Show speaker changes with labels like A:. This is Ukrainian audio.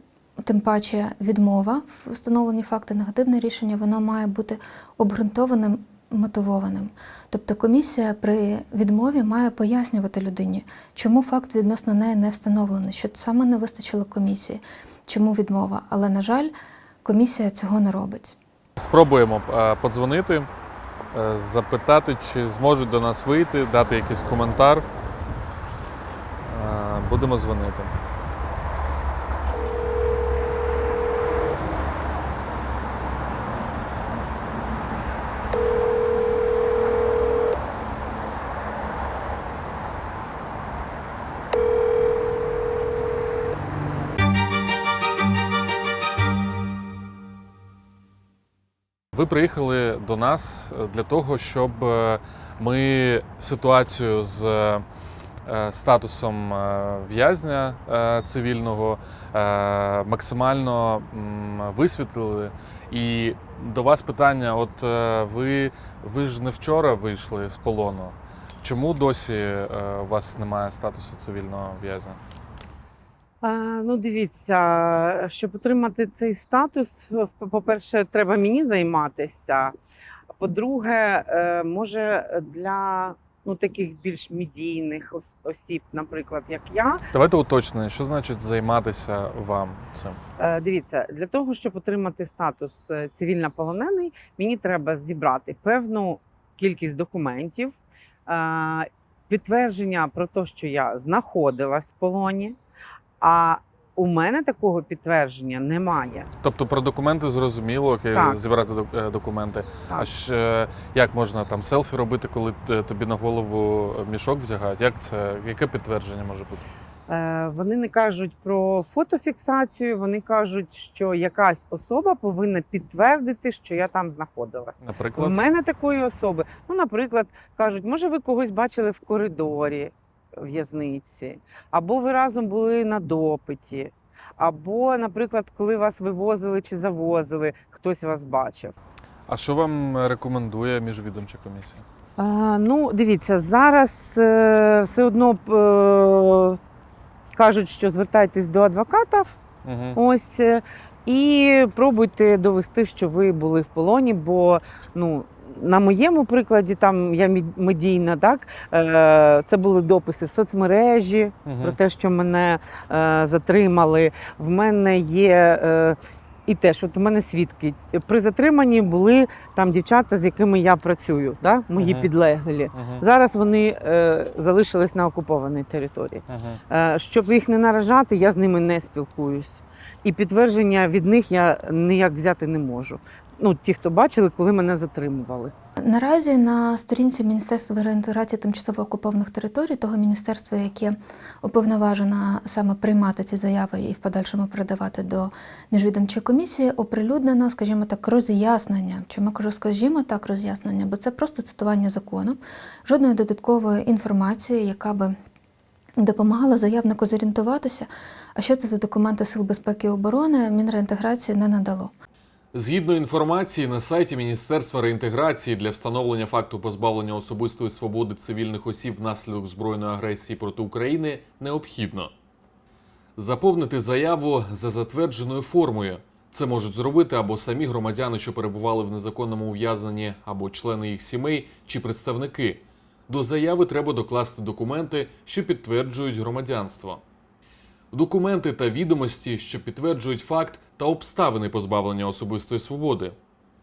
A: тим паче відмова в встановленні факту, негативне рішення, воно має бути обґрунтованим мотивованим. Тобто комісія при відмові має пояснювати людині, чому факт відносно неї не встановлений, що саме не вистачило комісії, чому відмова. Але, на жаль, комісія цього не робить.
B: Спробуємо е, подзвонити, е, запитати, чи зможуть до нас вийти, дати якийсь коментар. Е, Будемо дзвонити. Ви приїхали до нас е, для того, щоб е, ми ситуацію з е, статусом в'язня цивільного максимально висвітлили. І до вас питання: от ви, ви ж не вчора вийшли з полону. Чому досі у вас немає статусу цивільного в'язня?
C: Ну, дивіться, щоб отримати цей статус, по-перше, треба мені займатися. По-друге, е, може для ну, таких більш медійних осіб, наприклад, як я,
B: Давайте уточнення, що значить займатися вам цим?
C: Е, Дивіться, для того, щоб отримати статус е, цивільнополонений, мені треба зібрати певну кількість документів, підтвердження про те, що я знаходилась в полоні. А у мене такого підтвердження немає.
B: Тобто про документи зрозуміло, окей,
C: Так.
B: зібрати е, документи. А ж е, як можна там селфі робити, коли тобі на голову мішок вдягають? Як це? Яке підтвердження може бути?
C: Е, Вони не кажуть про фотофіксацію, вони кажуть, що якась особа повинна підтвердити, що я там знаходилась. В
B: Наприклад,
C: мене такої особи. Ну, наприклад, кажуть, може, ви когось бачили в коридорі в'язниці, або ви разом були на допиті, або, наприклад, коли вас вивозили чи завозили, хтось вас бачив.
B: а що вам рекомендує міжвідомча комісія?
C: А, ну, дивіться, зараз е, все одно е, кажуть, що звертайтесь до адвокатів.
B: Угу.
C: Ось е, і пробуйте довести, що ви були в полоні, бо ну. На моєму прикладі, там я медійна, так е, це були дописи в соцмережі про те, що мене е, затримали. В мене є е, і теж, от у мене свідки. При затриманні були там дівчата, з якими я працюю, да? мої
B: Мгм.
C: підлеглі. Зараз вони е, залишились на окупованій території. Е, Щоб їх не наражати, я з ними не спілкуюсь. І підтвердження від них я ніяк взяти не можу. Ну, ті, хто бачили, коли мене затримували.
A: Наразі на сторінці Міністерства реінтеграції тимчасово окупованих територій, того міністерства, яке уповноважено саме приймати ці заяви і в подальшому передавати до міжвідомчої комісії, оприлюднено, скажімо так, роз'яснення. Чому кажу, скажімо так, роз'яснення, бо це просто цитування закону, жодної додаткової інформації, яка би допомагала заявнику зорієнтуватися, а що це за документи Сил безпеки і оборони, Мінреінтеграції не надало.
B: Згідно інформації на сайті Міністерства реінтеграції для встановлення факту позбавлення особистої свободи цивільних осіб внаслідок збройної агресії проти України необхідно заповнити заяву за затвердженою формою. Це можуть зробити або самі громадяни, що перебували в незаконному ув'язненні, або члени їх сімей чи представники. До заяви треба докласти документи, що підтверджують громадянство. Документи та відомості, що підтверджують факт та обставини позбавлення особистої свободи.